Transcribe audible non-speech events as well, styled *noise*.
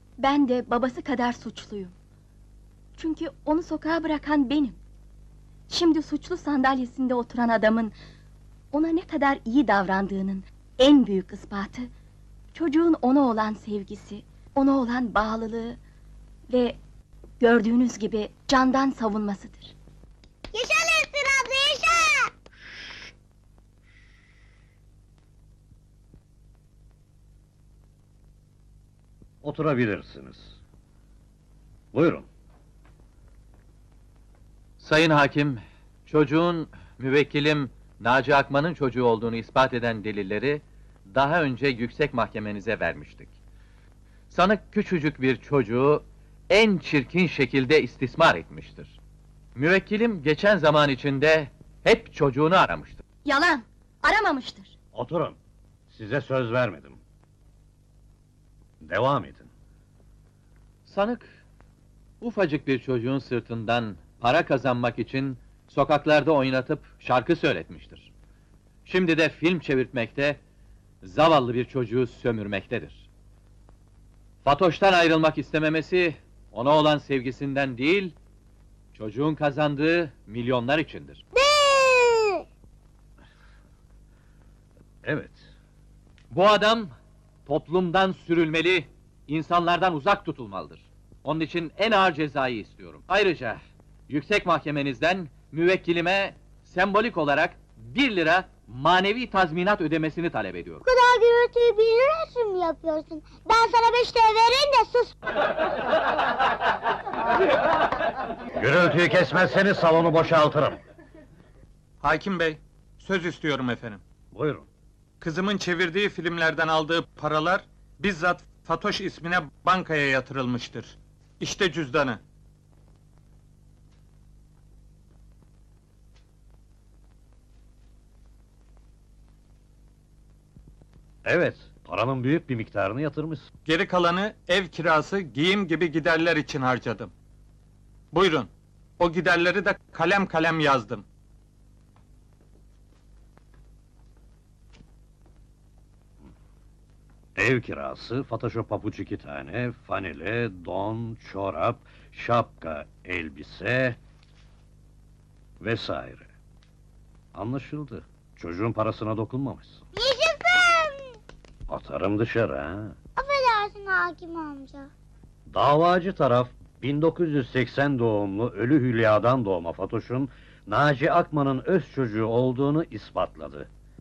Ben de babası kadar suçluyum. Çünkü onu sokağa bırakan benim. Şimdi suçlu sandalyesinde oturan adamın ona ne kadar iyi davrandığının en büyük ispatı çocuğun ona olan sevgisi, ona olan bağlılığı ve gördüğünüz gibi candan savunmasıdır. Yaşa Lester abla yaşa! Oturabilirsiniz. Buyurun. Sayın hakim, çocuğun müvekkilim Naci Akman'ın çocuğu olduğunu ispat eden delilleri daha önce yüksek mahkemenize vermiştik. Sanık küçücük bir çocuğu en çirkin şekilde istismar etmiştir. Müvekkilim geçen zaman içinde hep çocuğunu aramıştır. Yalan, aramamıştır. Oturun. Size söz vermedim. Devam edin. Sanık, ufacık bir çocuğun sırtından para kazanmak için sokaklarda oynatıp şarkı söyletmiştir. Şimdi de film çevirtmekte, zavallı bir çocuğu sömürmektedir. Fatoş'tan ayrılmak istememesi, ona olan sevgisinden değil, çocuğun kazandığı milyonlar içindir. Evet. Bu adam, toplumdan sürülmeli, insanlardan uzak tutulmalıdır. Onun için en ağır cezayı istiyorum. Ayrıca, yüksek mahkemenizden müvekkilime sembolik olarak bir lira manevi tazminat ödemesini talep ediyorum. Bu kadar gürültüyü bir için mi yapıyorsun? Ben sana beş TL vereyim de sus. *laughs* Gürültüyü kesmezseniz salonu boşaltırım. Hakim bey, söz istiyorum efendim. Buyurun. Kızımın çevirdiği filmlerden aldığı paralar bizzat Fatoş ismine bankaya yatırılmıştır. İşte cüzdanı. Evet, paranın büyük bir miktarını yatırmışsın. Geri kalanı ev kirası, giyim gibi giderler için harcadım. Buyurun. O giderleri de kalem kalem yazdım. Ev kirası, Photoshop pabuç iki tane, fanile, don, çorap, şapka, elbise... vesaire. Anlaşıldı. Çocuğun parasına dokunmamışsın. Atarım dışarı ha. hakim amca. Davacı taraf 1980 doğumlu ölü Hülya'dan doğma Fatoş'un Naci Akman'ın öz çocuğu olduğunu ispatladı.